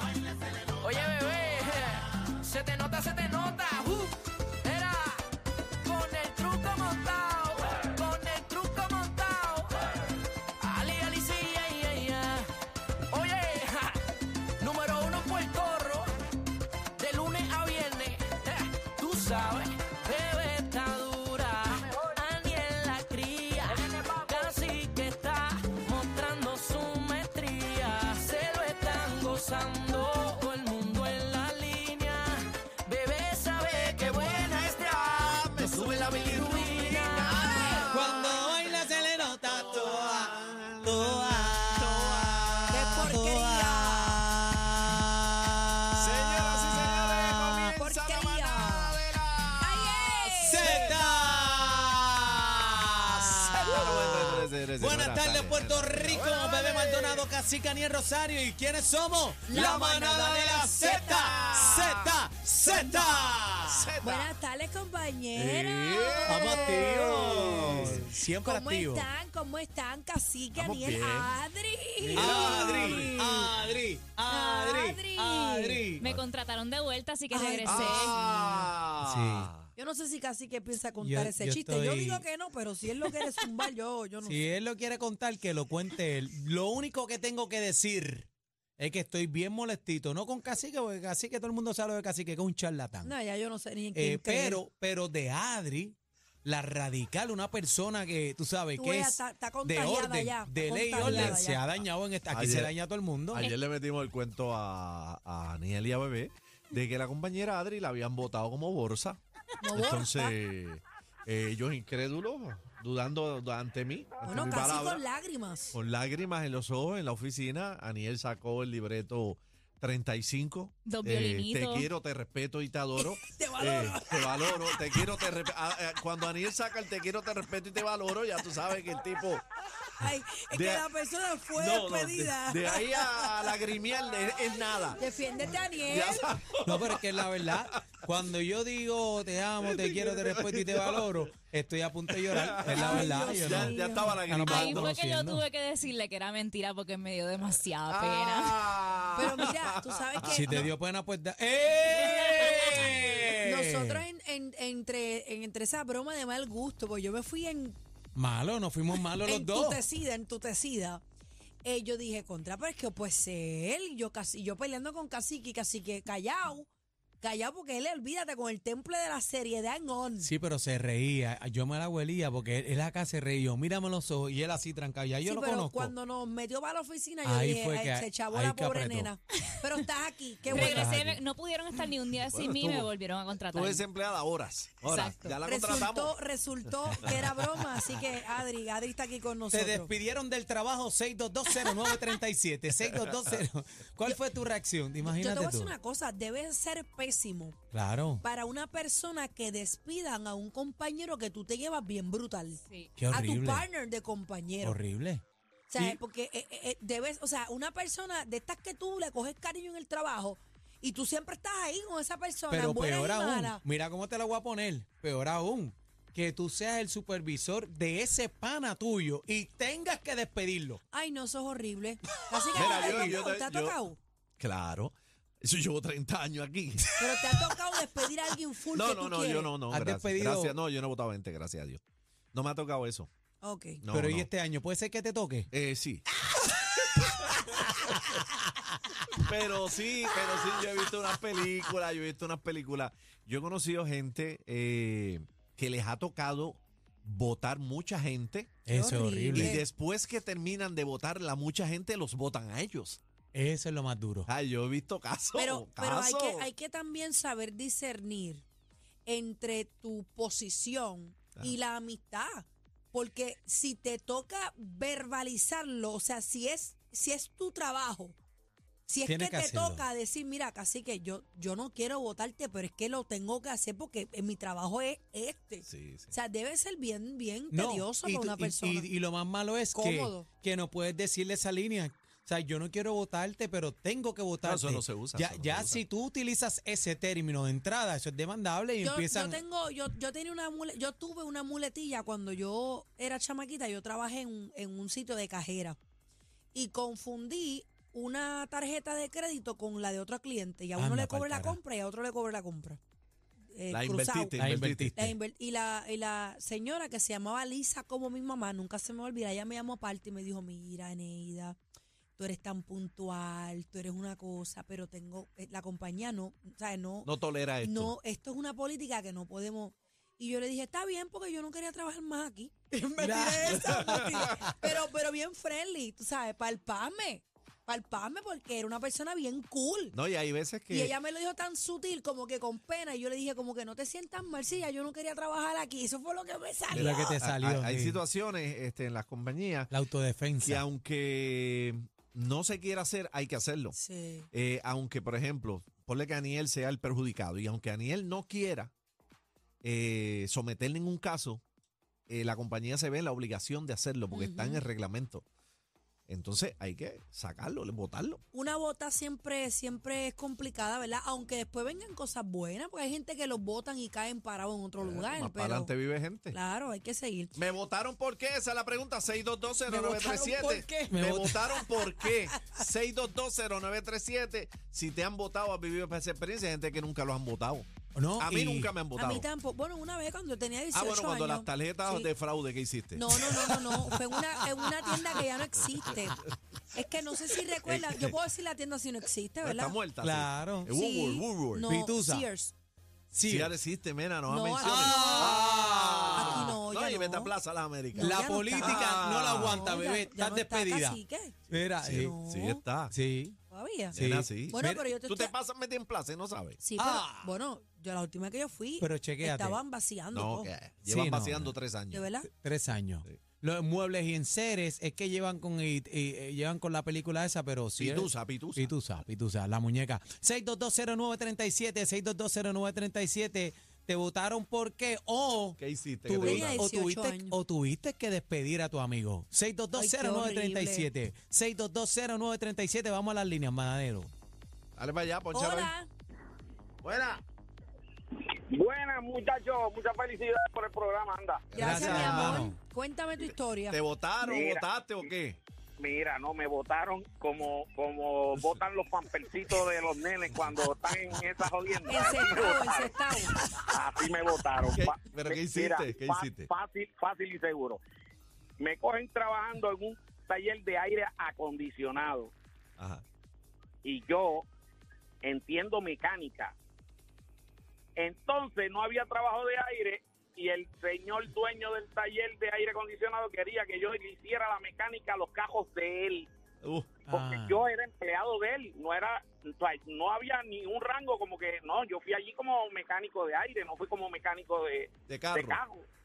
Oye, bebé, se te nota, se te nota. Uh, era con el truco montado, con el truco montado. Ali, ali, sí, ay, ay, ay. Oye, ja, número uno Puerto Rico, de lunes a viernes, eh, tú sabes. Bebé está dura, Aniel la cría, casi que está mostrando su maestría. Se lo están gozando todo el mundo en la línea. Bebé sabe que buena está, me sube la bilirrubina. Cuando baila se le nota toa, toa, ¡Qué Ah, toa. Señoras y señores, comienza Porquería. la manada de la ¡Ay, eh. Z. Z. Buenas tardes, Puerto Rico, Buenas bebé tardes. Maldonado, Cacique, Aniel Rosario. ¿Y quiénes somos? La manada de la Z, Z, Z. Z. Buenas tardes, compañeros. Vamos activos. Siempre ¿Cómo activos. están? ¿Cómo están? Cacique, Estamos Aniel, bien. Adri. Adri, Adri, Adri, Adri. Adri. Me contrataron de vuelta, así que Ay, regresé. Ah. Yo no sé si Cacique piensa contar Yo- ese yo chiste. Yo estoy- digo que no, pero si él lo quiere zumbar, yo, yo no Si él lo quiere contar, que lo cuente él. Lo único que tengo que decir es que estoy bien molestito. No con Cacique, porque Cacique todo el mundo sabe lo de Cacique, que es un sé. charlatán. No, ya yo no sé ni Eh, en quién creer. pero, pero de Adri, la radical, una persona que tú sabes Tú que ella es está- está de contagiada orden, ya, está de ley y contagiada orden, ya. se ha dañado en esta. Aquí Ayer- se daña a todo el mundo. Ayer le metimos el cuento a, a Aniel y a Bebé de que la compañera Adri la habían votado como borsa. Como Entonces, eh, ellos incrédulos, dudando ante mí, ante Bueno, mi casi palabra, con lágrimas. con lágrimas en los ojos en la oficina. Aniel sacó el libreto 35. Dos Eh, te violinitos. quiero, te respeto y te adoro. Te valoro. Eh, te valoro, te quiero, te respeto. Cuando Aniel saca el te quiero, te respeto y te valoro, ya tú sabes que el tipo. Ay, es de- que la persona fue No, no, de- despedida. de, ahí a, a lagrimear es, es nada. Defiéndete, Aniel. Ya sabes. No, pero es que la verdad, cuando yo digo te amo, te quiero, te respeto y te valoro, estoy a punto de llorar. Es la Ay, verdad. Dios yo ya, no- ya estaba Ahí lagrimando. fue que yo conociendo. tuve que decirle que era mentira porque me dio demasiada pena. Ah. Pero mira, tú sabes que Si te dio pena, pues da. ¡Eh! nosotros en- en- entre, en- entre esa broma de mal gusto, porque yo me fui en Malo, nos fuimos malos los dos. entutecida, entutecida. Eh, yo dije, contra, pero es que pues él, y yo casi, yo peleando con Cacique, y Cacique callao, callao porque él, olvídate, con el temple de la seriedad en on. Sí, pero se reía. Yo me la huelía porque él, él acá se reía. Yo, Mírame los ojos y él así trancado. Ya yo Sí, lo pero conozco. cuando nos metió para la oficina, yo Ahí dije, fue "Ay, que- se chavó ahí la que pobre apretó". nena. Pero estás aquí, qué Bueno, bueno. estás Regresé, aquí. me- no pudieron estar ni un día sin Bueno, mí y me estuvo- volvieron a contratar. Estuve desempleada horas. horas. Exacto. Ya la Resultó, contratamos. resultó que era broma, así que Adri, Adri está aquí con Te nosotros. despidieron del trabajo 6220937. 6220. ¿Cuál fue tu reacción? Yo te voy Imagínate a decir tú. una cosa, debe ser pésimo Claro. para una persona que despidan a un compañero que tú te llevas bien brutal. Sí. Qué A tu horrible. partner de compañero. Horrible. O sea, Y- porque eh, eh, eh, debes, o sea, una persona de estas que tú le coges cariño en el trabajo y tú siempre estás ahí con esa persona, Pero buena peor y aún, mala. mira cómo te la voy a poner, peor aún, que tú seas el supervisor de ese pana tuyo y tengas que despedirlo. Ay, no, eso es horrible. Así que Mira, ¿te ha yo- yo tocado? te- ¿Te ha yo- tocado? Claro. Eso llevo 30 años aquí. Pero te ha tocado despedir a alguien full No, que no, tú no, quieres. yo no, no. ¿Has Gracias, despedido? gracias. No, yo no he votado 20, gracias a Dios. No me ha tocado eso. Ok. No, Pero no. ¿y este año? ¿Puede ser que te toque? Eh, sí. pero sí, pero sí, yo he visto unas películas, yo he visto unas películas. Yo he conocido gente eh, que les ha tocado votar mucha gente Eso es y horrible. horrible. después que terminan de votar la mucha gente, los votan a ellos. Eso es lo más duro. Ah, Ay, yo he visto casos. Pero, pero hay, casos. que, hay que también saber discernir entre tu posición y la amistad. Porque si te toca verbalizarlo, o sea, si es, si es tu trabajo, si es que, Tienes que te hacerlo. toca decir, mira, casi que yo, yo no quiero votarte, pero es que lo tengo que hacer porque eh, mi trabajo es este. Sí, sí. O sea, debe ser bien, bien No, tedioso y para tú- una y- persona. Y, y lo más malo es que, Cómodo. que no puedes decirle esa línea. O sea, yo no quiero votarte, pero tengo que votarte. eso no se usa, Ya, eso no ya se usa. si tú utilizas ese término de entrada, eso es demandable y Yo, empiezan. yo tengo, yo, yo tenía una mule- yo tuve una muletilla cuando yo era chamaquita, yo trabajé en, un- en un sitio de cajera y confundí una tarjeta de crédito con la de otro cliente y a uno Anda le pa'l cobre la carajo. compra y a otro le cobre la compra. Eh, La cruzado. invertiste, La invertiste. La inver- y, la, y la señora que se llamaba Lisa como mi mamá, nunca se me olvida, ella me llamó aparte y me dijo, mira, Neida, tú eres tan puntual, tú eres una cosa, pero tengo, eh, la compañía no, o sea, no, No tolera esto. no, esto es una política que no podemos. Y yo le dije, está bien, porque yo no quería trabajar más aquí. Me tiré esa, me tiré. pero, pero bien friendly, tú sabes, palpame, palpame, porque era una persona bien cool. No, y hay veces que. Y ella me lo dijo tan sutil, como que con pena. Y yo le dije, como que no te sientas mal, si ya yo no quería trabajar aquí. Eso fue lo que me salió. Mira que te Ah, salió. hay- hay sí. situaciones este, en las compañías La que autodefensa. aunque no se quiera hacer, hay que hacerlo. Sí. Eh, aunque, por ejemplo, ponle que Aniel sea el perjudicado y aunque Aniel no quiera eh, someter ningún caso, eh, la compañía se ve en la obligación de hacerlo porque está en Ujú. el reglamento. Entonces hay que sacarlo, votarlo. Una bota siempre, siempre es complicada, ¿verdad? Aunque después vengan cosas buenas, porque hay gente que los votan y caen parados en otro lugar. Más para Pero, adelante vive gente. claro, hay que seguir. ¿Me votaron por qué? Esa es la pregunta. ¿Me votaron por 6220937. qué? ¿Me, Me vota- votaron por qué? 6220937. Si te han votado, has vivido esa experiencia. Hay gente que nunca los han votado. No, A mí y- nunca me han A votado. mí tampoco. Bueno, una vez cuando tenía 18 Ah, bueno, cuando años, las tarjetas sí. de fraude que hiciste. No, no, no, no, no. Fue en una, en una tienda que ya no existe. Es que no sé si recuerdas. Yo puedo decir la tienda si no existe, No, ¿verdad? Está muerta. sí. Claro. Eh, Woolworth, Woolworth. No, Pitusa. Sears. Sí, Sí, ya existe, mena, no, No, me aquí menciones. no. Ah. Aquí no, ya y no. vete a Plaza Las Américas. La ya no política está. no la aguanta, ya- bebé. ya Estás no está, despedida. cacique, mira, Sí, Ah. eh, sí no. está. sí. Todavía. Sí. Nena, sí. Bueno, Mira, pero yo te Tú te estoy- pasas metida en plaza y no sabes. Sí, pero, Ah. bueno, yo la última que yo fui, Pero chequéate. estaban vaciando. No, todo. que llevan no, paseando no. tres años. ¿De verdad? Tres años. Los muebles y enseres es que llevan con y- y- eh, llevan con la película esa, pero sí. es- Pitusa, pitusa. Pitusa, Pitusa, la muñeca. 6220937, 6220937. ¿Te votaron por qué? O, ¿Qué hiciste? que tuvi- te Tenía votaron? o 18 tuviste, años. o tuviste que despedir a tu amigo. 6220937. 6220937. Vamos a las líneas, manadero. Dale para allá, ponchalo ahí. Hola. Buena. Buenas, muchachos. Muchas felicidades por el programa, anda. Gracias, Gracias, mi amor. hermano. Cuéntame tu historia. ¿Te votaron, Mira. votaste o qué? Mira, no, me votaron como como votan los pampercitos de los nenes cuando están en esas jodiendas. Así me Encestado, votaron. encestado. Así me votaron. ¿Qué? Fa- ¿Pero me- qué hiciste? mira, ¿Qué fa- hiciste? Fácil, fácil y seguro. Me cogen trabajando en un taller de aire acondicionado Ajá. y yo entiendo mecánica. Entonces no había trabajo de aire y el señor dueño del taller de aire acondicionado quería que yo le hiciera la mecánica a los cajos de él. Uh, Porque Ah. yo era empleado de él, no era, o sea, no había ni un rango como que, no, yo fui allí como mecánico de aire, no fui como mecánico de, de de carro. carro.